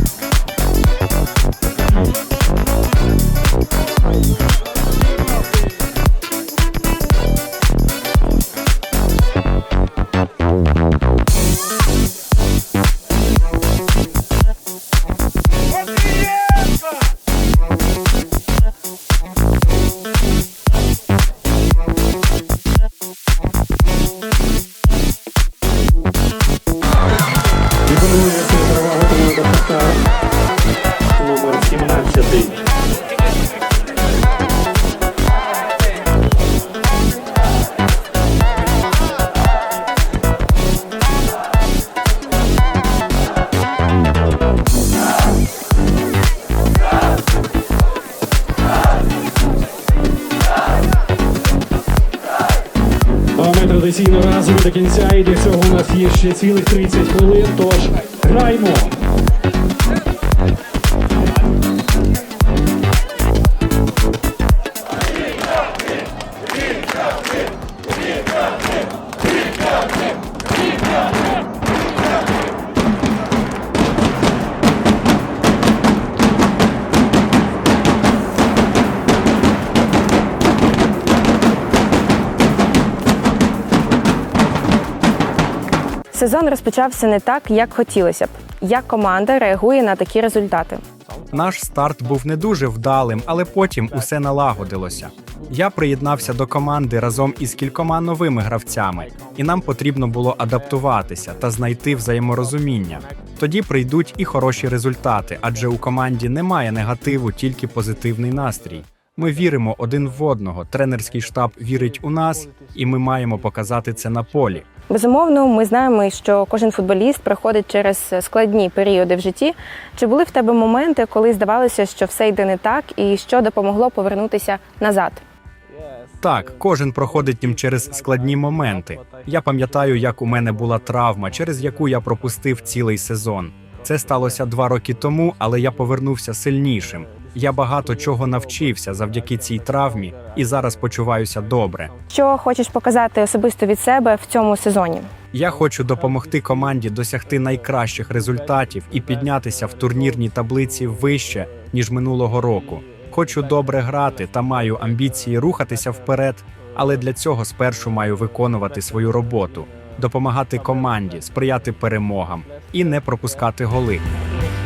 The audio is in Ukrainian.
Традиційно разом до кінця, і для цього у нас є ще цілих 30 хвилин. Тож граймо! Сезон розпочався не так, як хотілося б. Як команда реагує на такі результати? Наш старт був не дуже вдалим, але потім усе налагодилося. Я приєднався до команди разом із кількома новими гравцями, і нам потрібно було адаптуватися та знайти взаєморозуміння. Тоді прийдуть і хороші результати, адже у команді немає негативу, тільки позитивний настрій. Ми віримо один в одного. Тренерський штаб вірить у нас, і ми маємо показати це на полі. Безумовно, ми знаємо, що кожен футболіст проходить через складні періоди в житті. Чи були в тебе моменти, коли здавалося, що все йде не так, і що допомогло повернутися назад? Так, кожен проходить їм через складні моменти. Я пам'ятаю, як у мене була травма, через яку я пропустив цілий сезон. Це сталося два роки тому, але я повернувся сильнішим. Я багато чого навчився завдяки цій травмі і зараз почуваюся добре. Що хочеш показати особисто від себе в цьому сезоні? Я хочу допомогти команді досягти найкращих результатів і піднятися в турнірній таблиці вище ніж минулого року. Хочу добре грати та маю амбіції рухатися вперед, але для цього спершу маю виконувати свою роботу, допомагати команді, сприяти перемогам і не пропускати голи.